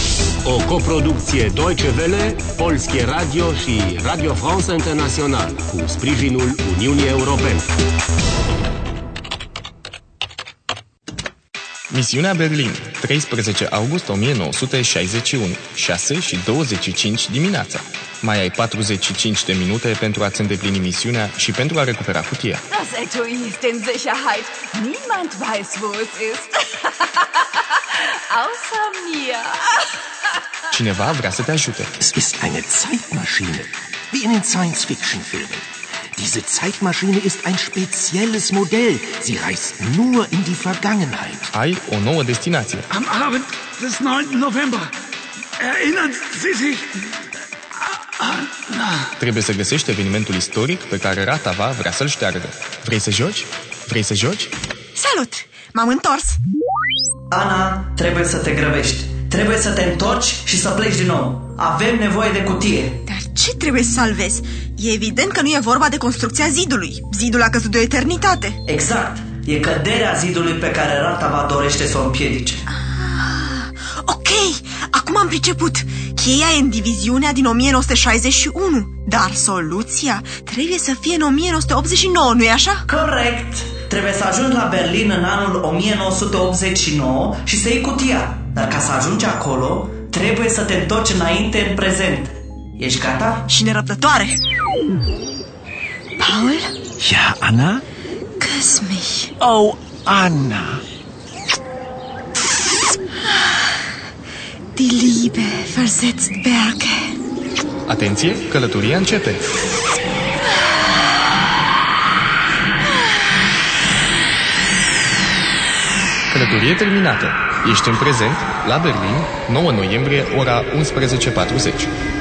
O coproducție Deutsche Welle, Polskie Radio și Radio France International cu sprijinul Uniunii Europene. Misiunea Berlin, 13 august 1961, 6 și 25 dimineața. Mai ai 45 de minute pentru a-ți îndeplini misiunea și pentru a recupera cutia. Das Etui ist in Sicherheit. Niemand weiß, wo es ist. Außer mir. Cineva vrea să te ajute. Es ist eine Zeitmaschine, wie in den Science-Fiction-Filmen. Diese Zeitmaschine ist ein spezielles Modell. Sie reist nur in die Vergangenheit. Ai o nouă destinație. Am Abend des 9. November. Erinnern Sie sich? Trebuie să găsești evenimentul istoric pe care Ratava vrea să-l șteargă. Vrei să joci? Vrei să joci? Salut! M-am întors! Ana, trebuie să te grăbești. Trebuie să te întorci și să pleci din nou. Avem nevoie de cutie. Dar ce trebuie să salvez? E evident că nu e vorba de construcția zidului. Zidul a căzut de o eternitate. Exact. E căderea zidului pe care Ratava dorește să o împiedice. Ok, acum am priceput. Cheia e în diviziunea din 1961, dar soluția trebuie să fie în 1989, nu-i așa? Corect. Trebuie să ajungi la Berlin în anul 1989 și să iei cutia. Dar ca să ajungi acolo, trebuie să te întorci înainte în prezent. Ești gata? Și nerăbdătoare! Paul, Ja, Anna? kiss mich. Oh, Anna. Die Liebe versetzt Berge. Atenție, călătoria începe! Călătorie terminată. Ești în prezent, la Berlin, 9 noiembrie, ora 11.40.